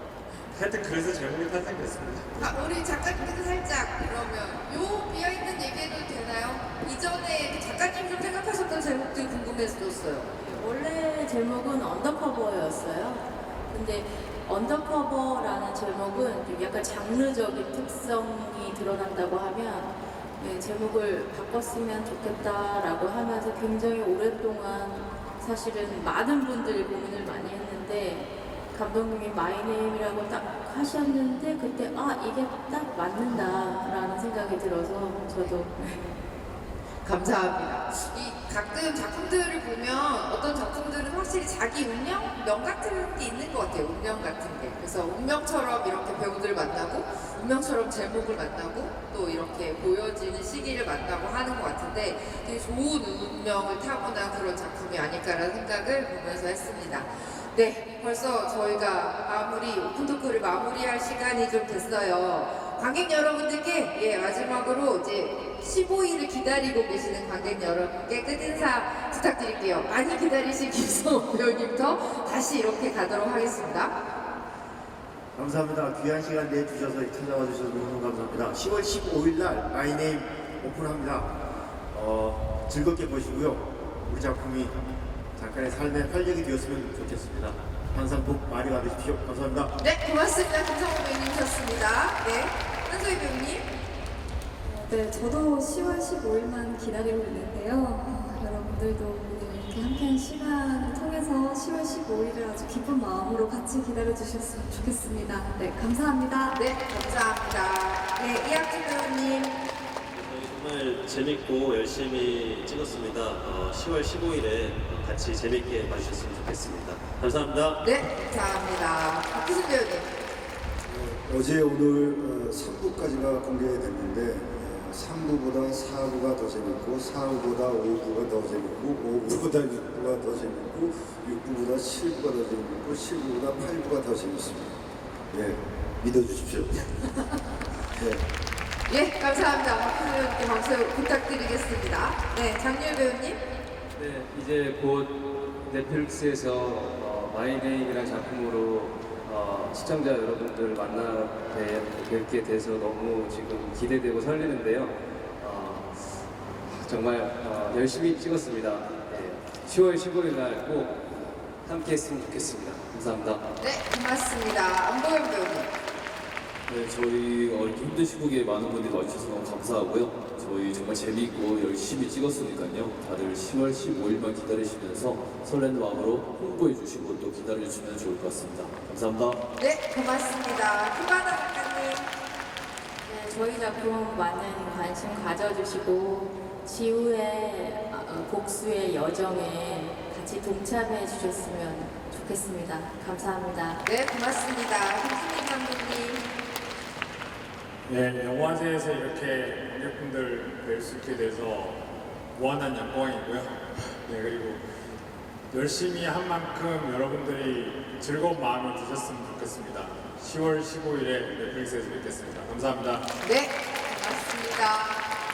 하여튼 그래서 제목이 탄생됐습니다. 아, 우리 작가님께서 살짝 그러면 요 비어있는 얘기해도 되나요? 이전에 그 작가님 좀 생각하셨던 제목들이 궁금했었어요. 원래 제목은 언더커버였어요. 근데 언더커버라는 제목은 좀 약간 장르적인 특성이 드러난다고 하면 네, 제목을 바꿨으면 좋겠다라고 하면서 굉장히 오랫동안 사실은 많은 분들이 고민을 많이 했는데 감독님이 마이네임이라고 딱 하셨는데 그때 아 이게 딱 맞는다라는 생각이 들어서 저도 감사합니다. 이 가끔 작품들을 보면 확실히 자기 운명, 명 같은 게 있는 것 같아요. 운명 같은 게. 그래서 운명처럼 이렇게 배우들을 만나고, 운명처럼 제목을 만나고, 또 이렇게 보여지는 시기를 만나고 하는 것 같은데 되게 좋은 운명을 타고난 그런 작품이 아닐까라는 생각을 보면서 했습니다. 네, 벌써 저희가 마무리, 오픈 토크를 마무리할 시간이 좀 됐어요. 관객 여러분들께 예, 마지막으로 이제 15일을 기다리고 계시는 관객 여러분께 끝인사 부탁드릴게요. 많이 기다리신 김성호 배우님부터 다시 이렇게 가도록 하겠습니다. 감사합니다. 귀한 시간 내주셔서 찾아와 주셔서 너무 감사합니다. 10월 15일 날 마이네임 오픈합니다. 어, 즐겁게 보시고요. 우리 작품이 작가의 삶의 활력이 되었으면 좋겠습니다. 항상 복 많이 받으십시오. 감사합니다. 네, 고맙습니다. 김성호 배우님이셨습니다. 네, 한소희 배우님. 네, 저도 10월 15일만 기다리고 있는데요. 어, 여러분들도 오늘 이렇게 함께한 시간을 통해서 10월 15일을 아주 기쁜 마음으로 같이 기다려주셨으면 좋겠습니다. 네, 감사합니다. 네, 감사합니다. 네, 이학준 배우님. 저희 정말 재밌고 열심히 찍었습니다. 어, 10월 15일에 같이 재밌게 봐주셨으면 좋겠습니다. 감사합니다. 네, 감사합니다. 박희순 배우님. 어제 오늘 3부까지가 공개됐는데 3부보다 4부가 더 재밌고 4부보다 5부가 더 재밌고 5부보다 6부가 더 재밌고 6부보다 7부가 더 재밌고 7부보다 8부가 더 재밌습니다. 예, 믿어주십시오. 네. 예, 감사합니다. 배우님께 박수 부탁드리겠습니다. 네, 장률 배우님. 네, 이제 곧 넷플릭스에서 어, 마이네임이라는 작품으로 어, 시청자 여러분들 만나 뵈- 뵙게 돼서 너무 지금 기대되고 설레는데요. 어, 정말 어, 열심히 찍었습니다. 네, 10월 15일 날 꼭 함께 했으면 좋겠습니다. 감사합니다. 네, 고맙습니다. 안보영 배우님. 네, 저희 어, 이렇게 힘든 시국에 많은 분들이 와주셔서 너무 감사하고요. 저희 정말 재미있고 열심히 찍었으니까요. 다들 10월 15일만 기다리시면서 설레는 마음으로 홍보해 주시고 또 기다려 주시면 좋을 것 같습니다. 감사합니다. 네, 고맙습니다. 김하나 작가님. 네, 저희 작품 많은 관심 가져주시고 지우의 어, 복수의 여정에 같이 동참해 주셨으면 좋겠습니다. 감사합니다. 네, 고맙습니다. 김승민 감독님. 네, 영화제에서 이렇게 관객분들 뵐 수 있게 돼서 무한한 영광이고요. 네, 그리고 열심히 한 만큼 여러분들이 즐거운 마음을 드셨으면 좋겠습니다. 10월 15일에 넷플릭스에서 뵙겠습니다. 감사합니다. 네, 고맙습니다.